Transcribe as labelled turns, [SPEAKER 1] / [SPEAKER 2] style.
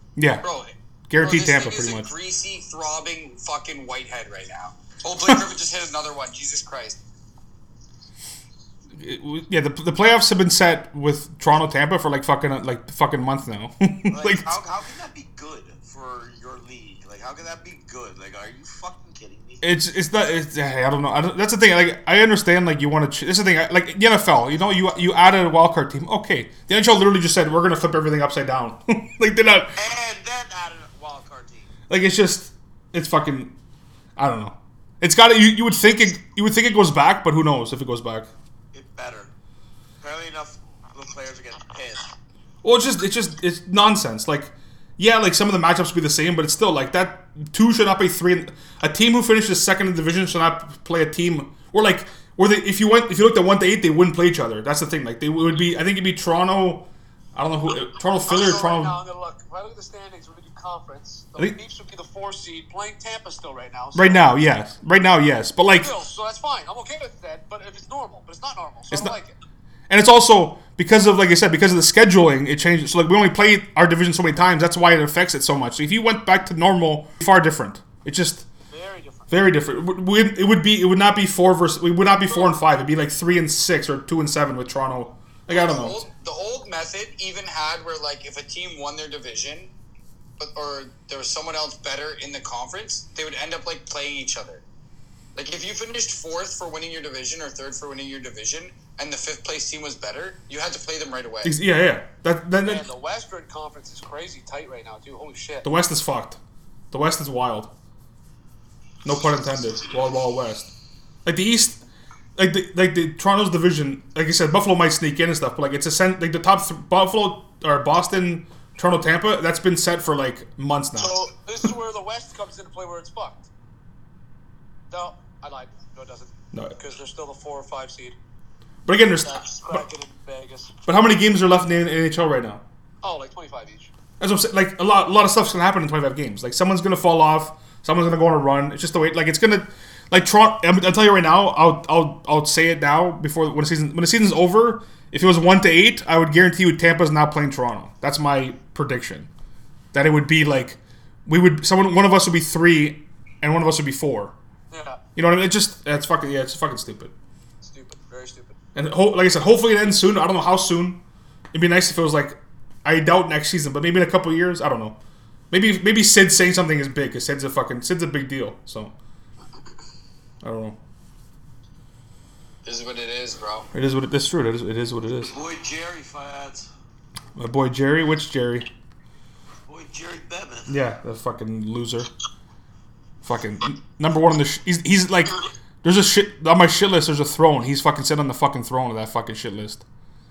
[SPEAKER 1] Yeah.
[SPEAKER 2] bro.
[SPEAKER 1] Guaranteed
[SPEAKER 2] bro, this
[SPEAKER 1] Tampa,
[SPEAKER 2] thing
[SPEAKER 1] pretty
[SPEAKER 2] is
[SPEAKER 1] much.
[SPEAKER 2] A greasy, throbbing, fucking whitehead right now. Oh, Blake Griffin just hit another one. Jesus Christ.
[SPEAKER 1] It- yeah, the, the playoffs have been set with Toronto Tampa for like fucking uh, like fucking month now.
[SPEAKER 3] Like,
[SPEAKER 1] like
[SPEAKER 3] how, how can that be good for your league? Like, how can that be good? Like, are you fucking kidding me?
[SPEAKER 1] it's it's not it's, hey, I don't know. I don't, that's the thing. Like I understand like you want to. Ch- this is the thing. I- Like the NFL, you know, you you added a wild card team. Okay, the NHL literally just said we're gonna flip everything upside down. like they're not.
[SPEAKER 3] And then added a wild card team.
[SPEAKER 1] Like it's just it's fucking. I don't know. It's got to you. You would think it. You would think it goes back, but who knows if it goes back.
[SPEAKER 3] It better. Apparently enough, the players are getting pissed.
[SPEAKER 1] Well, it's just it's just it's nonsense. Like, yeah, like some of the matchups will be the same, but it's still like that. Two should not be three. A team who finishes second in the division should not play a team. Or like, or they, if you went if you looked at one to eight, they wouldn't play each other. That's the thing. Like they would be. I think it'd be Toronto. I don't know who Toronto Philly or
[SPEAKER 4] So right now, I'm
[SPEAKER 1] Toronto.
[SPEAKER 4] gonna look. If I look at the standings, we're gonna do conference. The
[SPEAKER 1] I think-
[SPEAKER 4] Leafs would be the four seed, playing Tampa still right now. So
[SPEAKER 1] Right now, yes. Right now, yes. But like,
[SPEAKER 4] Still, so that's fine. I'm okay with that. But if it's normal, but it's not normal, so
[SPEAKER 1] It's
[SPEAKER 4] I don't
[SPEAKER 1] not-
[SPEAKER 4] like it.
[SPEAKER 1] and it's also because of like I said, because of the scheduling, it changes. So like we only play our division so many times. That's why it affects it so much. if you went back to normal, far different. It just.
[SPEAKER 4] Very different.
[SPEAKER 1] Very different. It would, it would be. It would not be four versus. We would not be four and five. It'd be like three and six or two and seven with Toronto. Like I don't
[SPEAKER 2] The
[SPEAKER 1] know.
[SPEAKER 2] old, the old method even had where like if a team won their division, but or there was someone else better in the conference, they would end up like playing each other. Like if you finished fourth for winning your division or third for winning your division, and the fifth place team was better, you had to play them right away.
[SPEAKER 1] Ex- Yeah, yeah. That then, then
[SPEAKER 4] And the Western Conference is crazy tight right now, too. Holy shit.
[SPEAKER 1] the West is fucked. The West is wild. No pun intended. Wild, wild West. Like the East. Like the like the Toronto's division. Like I said, Buffalo might sneak in and stuff, but like it's a sen- like the top th- Buffalo or Boston, Toronto, Tampa. That's been set for like months now.
[SPEAKER 4] So this is where the West comes into play, where it's fucked. Now, I lied. No, it doesn't.
[SPEAKER 1] No.
[SPEAKER 4] Because they're still the four or five seed.
[SPEAKER 1] But again, there's.
[SPEAKER 4] That's
[SPEAKER 1] But,
[SPEAKER 4] cracking in Vegas.
[SPEAKER 1] but how many games are left in the NHL right now?
[SPEAKER 4] Oh, like 25 each.
[SPEAKER 1] That's what I'm saying. Like a lot, a lot of stuff's gonna happen in 25 games. Like someone's gonna fall off. Someone's gonna go on a run. It's just the way. Like it's gonna. Like Toronto, I'm- I'll tell you right now. I'll, I'll, I'll say it now before when the season when the season's over. If it was one to eight, I would guarantee you Tampa's not playing Toronto. That's my prediction. That it would be like we would someone one of us would be three and one of us would be four.
[SPEAKER 4] Yeah.
[SPEAKER 1] You know what I mean? It just that's fucking yeah, it's fucking stupid.
[SPEAKER 4] Stupid. Very stupid.
[SPEAKER 1] And ho- like I said, hopefully it ends soon. I don't know how soon. It'd be nice if it was like, I doubt next season, but maybe in a couple of years. I don't know. Maybe maybe Sid saying something is big because Sid's a fucking Sid's a big deal. So I don't know.
[SPEAKER 2] This is what it is, bro.
[SPEAKER 1] It is what it, that's true. It is, it is what it is.
[SPEAKER 3] Boy Jerry Fiat.
[SPEAKER 1] My boy Jerry, which Jerry?
[SPEAKER 3] Boy Jerry Bevan.
[SPEAKER 1] Yeah, the fucking loser. Fucking number one on the. Sh- he's he's like. There's a shit on my shit list. There's a throne. He's fucking sitting on the fucking throne of that fucking shit list.